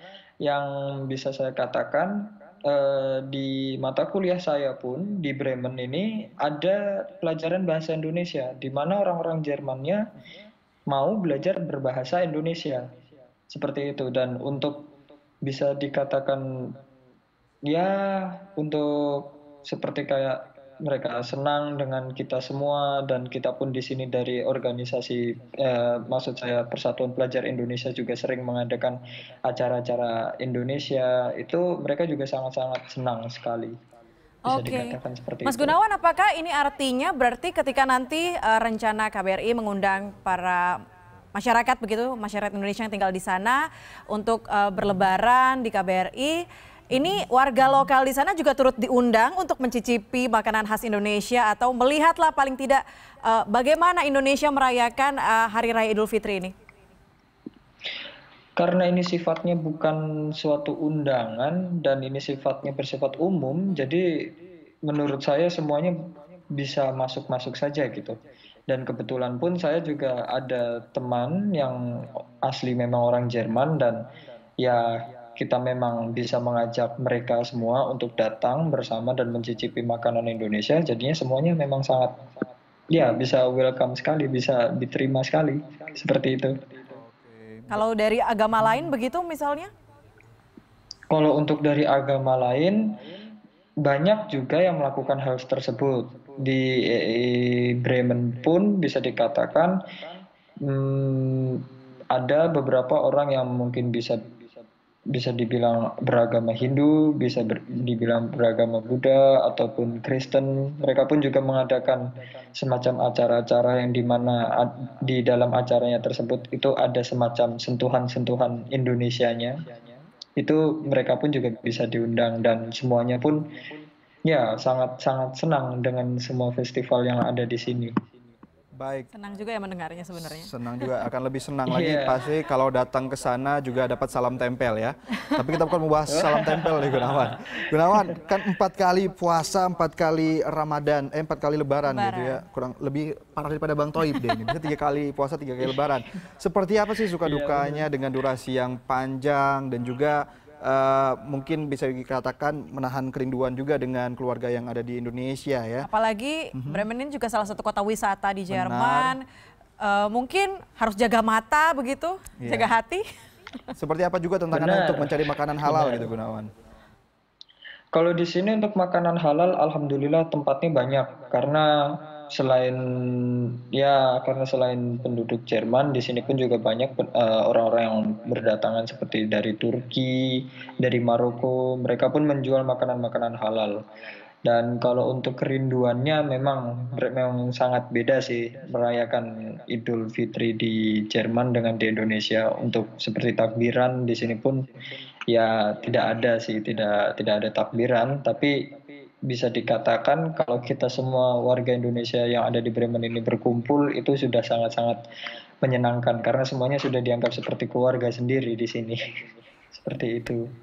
yang bisa saya katakan eh, di mata kuliah saya pun di Bremen ini ada pelajaran bahasa Indonesia di mana orang-orang Jermannya mau belajar berbahasa Indonesia. Seperti itu. Dan untuk bisa dikatakan ya untuk seperti kayak mereka senang dengan kita semua dan kita pun di sini dari organisasi eh, maksud saya Persatuan Pelajar Indonesia juga sering mengadakan acara-acara Indonesia itu mereka juga sangat-sangat senang sekali bisa Oke. dikatakan seperti Mas itu. Gunawan, apakah ini artinya berarti ketika nanti eh, rencana KBRI mengundang para masyarakat begitu, masyarakat Indonesia yang tinggal di sana untuk eh, berlebaran di KBRI, ini warga lokal di sana juga turut diundang untuk mencicipi makanan khas Indonesia atau melihatlah paling tidak eh, bagaimana Indonesia merayakan eh, Hari Raya Idul Fitri ini? Karena ini sifatnya bukan suatu undangan dan ini sifatnya bersifat umum, jadi menurut saya semuanya bisa masuk-masuk saja gitu. Dan kebetulan pun saya juga ada teman yang asli memang orang Jerman dan ya kita memang bisa mengajak mereka semua untuk datang bersama dan mencicipi makanan Indonesia. Jadinya semuanya memang sangat ya bisa welcome sekali, bisa diterima sekali seperti itu. Kalau dari agama lain begitu misalnya? Kalau untuk dari agama lain, banyak juga yang melakukan hal tersebut. Di eh, Bremen pun bisa dikatakan hmm, ada beberapa orang yang mungkin bisa bisa dibilang beragama Hindu, bisa ber, dibilang beragama Buddha ataupun Kristen. Mereka pun juga mengadakan semacam acara-acara yang di mana di dalam acaranya tersebut itu ada semacam sentuhan-sentuhan Indonesianya. Itu mereka pun juga bisa diundang dan semuanya pun ya sangat sangat senang dengan semua festival yang ada di sini. Baik. Senang juga ya mendengarnya sebenarnya. Senang juga akan lebih senang lagi yeah. pasti kalau datang ke sana juga dapat salam tempel ya. Tapi kita bukan membahas salam tempel nih Gunawan. Gunawan kan empat kali puasa, empat kali Ramadan, eh empat kali Lebaran, lebaran. gitu ya. Kurang lebih parah daripada Bang Toib deh ini. Bisa tiga kali puasa, tiga kali Lebaran. Seperti apa sih suka iya, dukanya dengan durasi yang panjang dan juga uh, mungkin bisa dikatakan menahan kerinduan juga dengan keluarga yang ada di Indonesia ya. Apalagi mm-hmm. Bremen ini juga salah satu kota wisata di Jerman. Uh, mungkin harus jaga mata begitu, yeah. jaga hati. Seperti apa juga tantangannya untuk mencari makanan halal Benar. gitu Gunawan? Kalau di sini untuk makanan halal, alhamdulillah tempatnya banyak karena selain ya karena selain penduduk Jerman di sini pun juga banyak uh, orang-orang yang berdatangan seperti dari Turki, dari Maroko, mereka pun menjual makanan-makanan halal. Dan kalau untuk kerinduannya memang memang sangat beda sih merayakan Idul Fitri di Jerman dengan di Indonesia. Untuk seperti takbiran di sini pun ya tidak ada sih, tidak tidak ada takbiran, tapi bisa dikatakan kalau kita semua warga Indonesia yang ada di Bremen ini berkumpul itu sudah sangat-sangat menyenangkan karena semuanya sudah dianggap seperti keluarga sendiri di sini. Seperti itu.